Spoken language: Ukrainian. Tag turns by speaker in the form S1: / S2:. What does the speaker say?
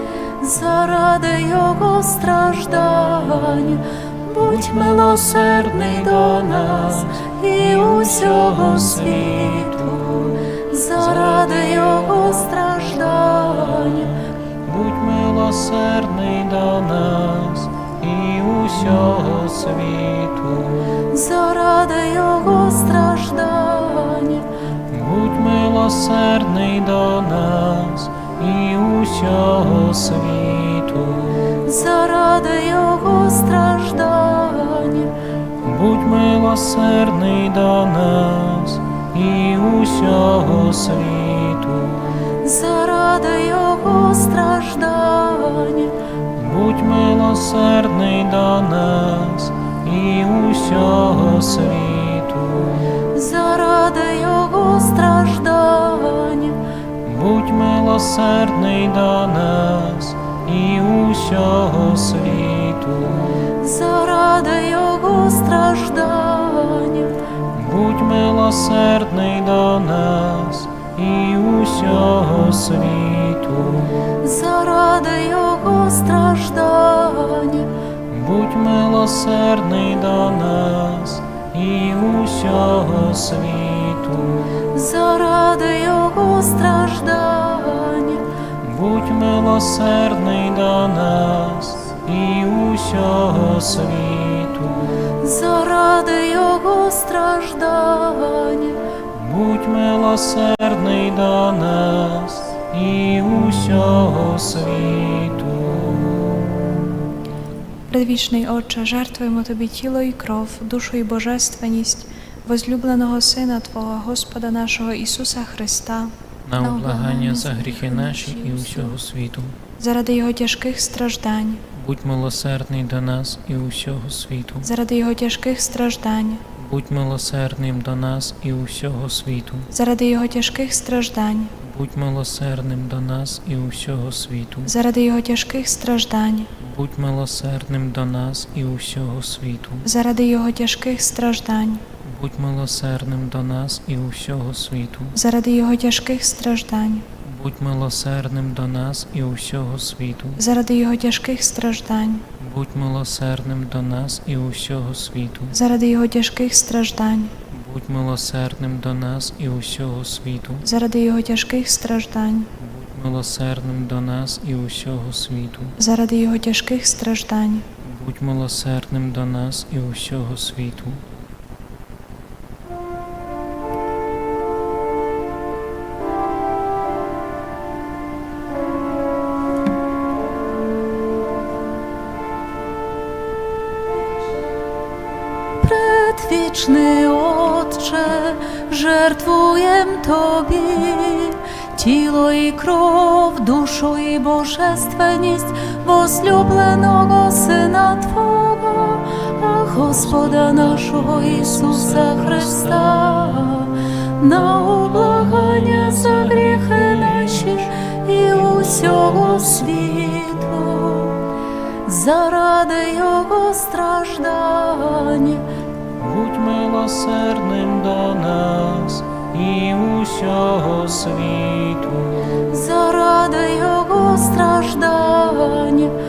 S1: заради Його страждань, будь милосердний до нас і усього світу, заради Його страждань,
S2: будь милосердний до нас і усього світу,
S1: заради Його страждань,
S2: будь милосердний до нас і усього світу,
S1: заради Його страждань,
S2: будь милосердний до нас і усього світу,
S1: заради Його страждань,
S2: будь милосердний до нас і усього світу,
S1: заради Його страждань,
S2: будь милосердний до нас і усього світу,
S1: заради Його страждань,
S2: милосердний до нас і усього світу,
S1: заради Його страждань,
S2: будь милосердний до нас і усього світу,
S1: заради Його страждань,
S2: будь милосердний до нас і усього світу,
S1: заради Його страждань,
S2: будь милосердний до нас і усього світу.
S3: Предвічний Отче, жертвуємо Тобі тіло і кров, душу і божественність, возлюбленого Сина Твого, Господа нашого Ісуса Христа,
S2: На облагання за гріхи наші і усього світу.
S3: заради Його тяжких страждань,
S2: Будь милосердний до нас і усього світу.
S3: заради Його тяжких страждань,
S2: Будь милосердним до нас і усього світу.
S3: заради Його тяжких страждань,
S2: Будь милосердним до нас і усього світу.
S3: заради Його тяжких страждань,
S2: Будь милосердним до нас і усього світу.
S3: заради Його тяжких страждань,
S2: Будь милосердним до нас і усього світу.
S3: заради Його тяжких страждань,
S2: Будь милосердним до нас і усього світу.
S3: заради Його тяжких страждань,
S2: Будь милосердним до нас і усього світу.
S3: заради Його тяжких страждань,
S2: Будь милосердним до нас і усього світу.
S3: заради Його тяжких страждань,
S2: Будь милосердним до нас і усього світу.
S3: заради Його тяжких страждань.
S2: Будь милосердним до нас і усього світу.
S1: Предвічний Отче, жертвуєм Тобі тіло і кров, душу і божественність возлюбленого Сина Твого, Господа нашого Ісуса Христа, на облагання за гріхи наші і усього світу, заради Його страждань.
S2: Будь милосердним до нас і усього світу.
S1: заради Його страждань,